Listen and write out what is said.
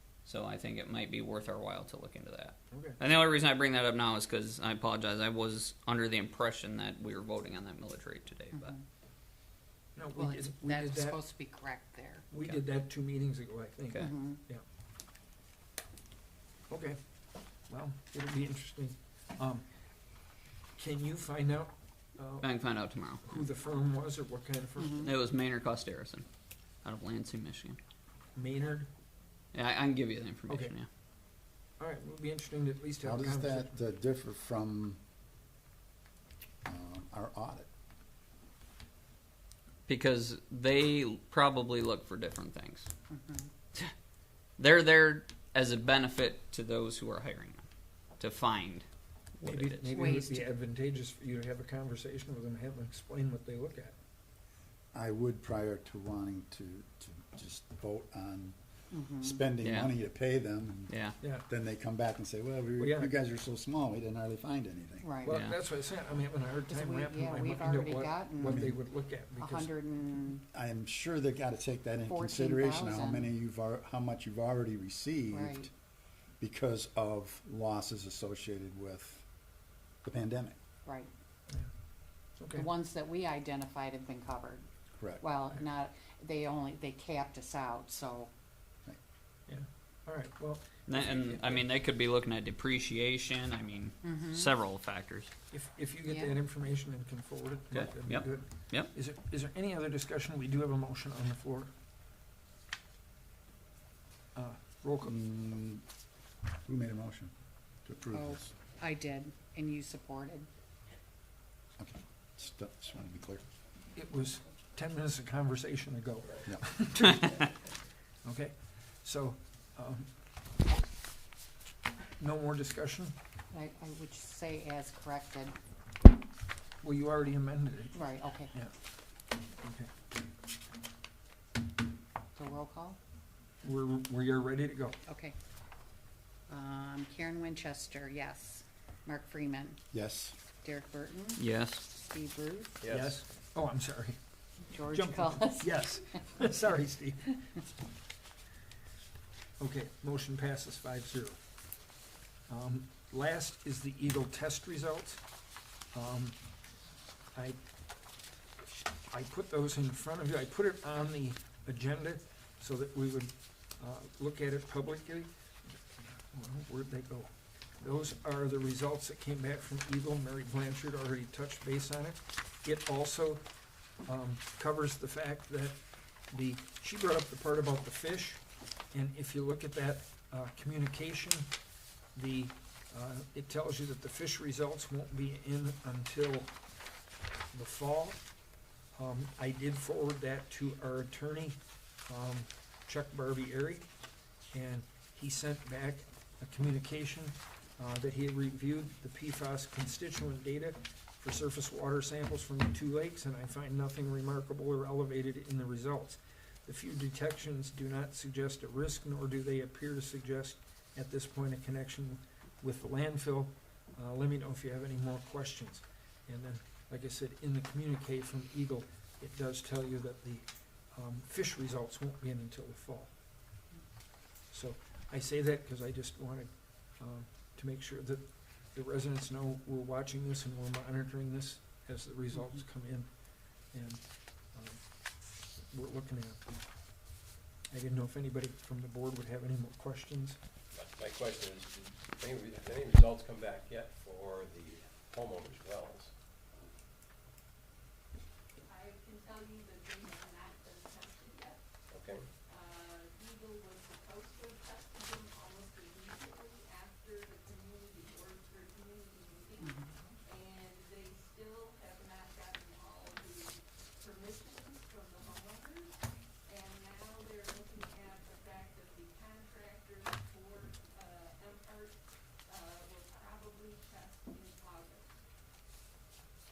So I think it might be worth our while to look into that. Okay. And the only reason I bring that up now is because I apologize. I was under the impression that we were voting on that military today, Mm-hmm. but No, Well, we did, we that's did that, supposed to be correct there. we Okay. did that two meetings ago, I think. Mm-hmm. okay. Okay, well, it'll be interesting. Um, can you find out, I uh, can find out tomorrow. who the firm was or what kind of Mm-hmm. firm? It was Maynard Costerison out of Lansing, Michigan. Maynard? Yeah, I, I can give you the information. Okay. Yeah. All right, it'll be interesting to at least have How a does that conversation. uh, differ from um, our audit? because they probably look for different things. mm-hmm, They're there as a benefit to those who are hiring them to find what Maybe, it is. maybe it would Waste. be advantageous for you to have a conversation with them, have them explain what they look at. I would prior to wanting to, to just vote on Mm-hmm. mm-hmm. spending Yeah. money to pay them. and Yeah, Yeah, Then they come back and say, well, we, Well, yeah. you guys are so small, we didn't hardly find anything. Right. well, Yeah. that's what I said, I'm having a hard Because time we- wrapping yeah, my we've mind already at what, gotten- what they would look at, A because hundred and, I am sure they gotta take that into consideration, how 14,000. many you've, al- how much you've already Right. received because of losses associated with the pandemic, right, the okay, ones that we identified have been covered. correct? Well, not, they only, they capped us out, so, all right, well, and, and I mean they could be looking at depreciation. I mean several factors. If, if you get Yeah. that information and can forward it, Good. that'd be Yep. good. Yep. Is there, is there any other discussion? We do have a motion on the floor. Uh, Roll call. Mm, Who made a motion to approve Oh. this? I did, and you supported. Okay, just, just wanna be clear. It was ten minutes of conversation ago. Yeah. Okay, so, um, no more discussion? I, I would say as corrected, Well, you already amended it. right, okay, Okay, so roll call, We're, we are ready to go. okay. Um, Karen Winchester, yes. Mark Freeman, Yes. Derek Burton, Yes. Steve Bruce, Yes. Oh, I'm sorry. George Jump on. Cullis. Yes. Sorry, Steve. Okay, motion passes five zero. Um, last is the Eagle test results. Um, I, I put those in front of you, I put it on the agenda so that we would, uh, look at it publicly. Well, Where'd they go? Those are the results that came back from Eagle, Mary Blanchard already touched base on it. It also, um, covers the fact that the, she brought up the part about the fish, and if you look at that, uh, communication, the, uh, it tells you that the fish results won't be in until the fall. Um, I did forward that to our attorney, um, Chuck Barbieri, and he sent back a communication, uh, that he had reviewed the PFAS constituent data for surface water samples from the two lakes, and I find nothing remarkable or elevated in the results. The few detections do not suggest a risk, nor do they appear to suggest at this point a connection with the landfill. Uh, let me know if you have any more questions. And then, like I said, in the communique from Eagle, it does tell you that the, um, fish results won't be in until the fall. So I say that because I just wanted, um, to make sure that the residents know we're watching this and we're monitoring this as the results come in, and, um, we're looking at them. I didn't know if anybody from the board would have any more questions. My question is, did any, did any results come back yet for the homeowners' wells? I can tell you that they have not been tested yet. Okay, Uh, Eagle was supposed to have tested them almost immediately after the community or their community meeting. Mm-hmm. And they still have not gotten all the permissions from the homeowners. And now they're looking at the fact that the contractors for, uh, Empire, uh, will probably test in August.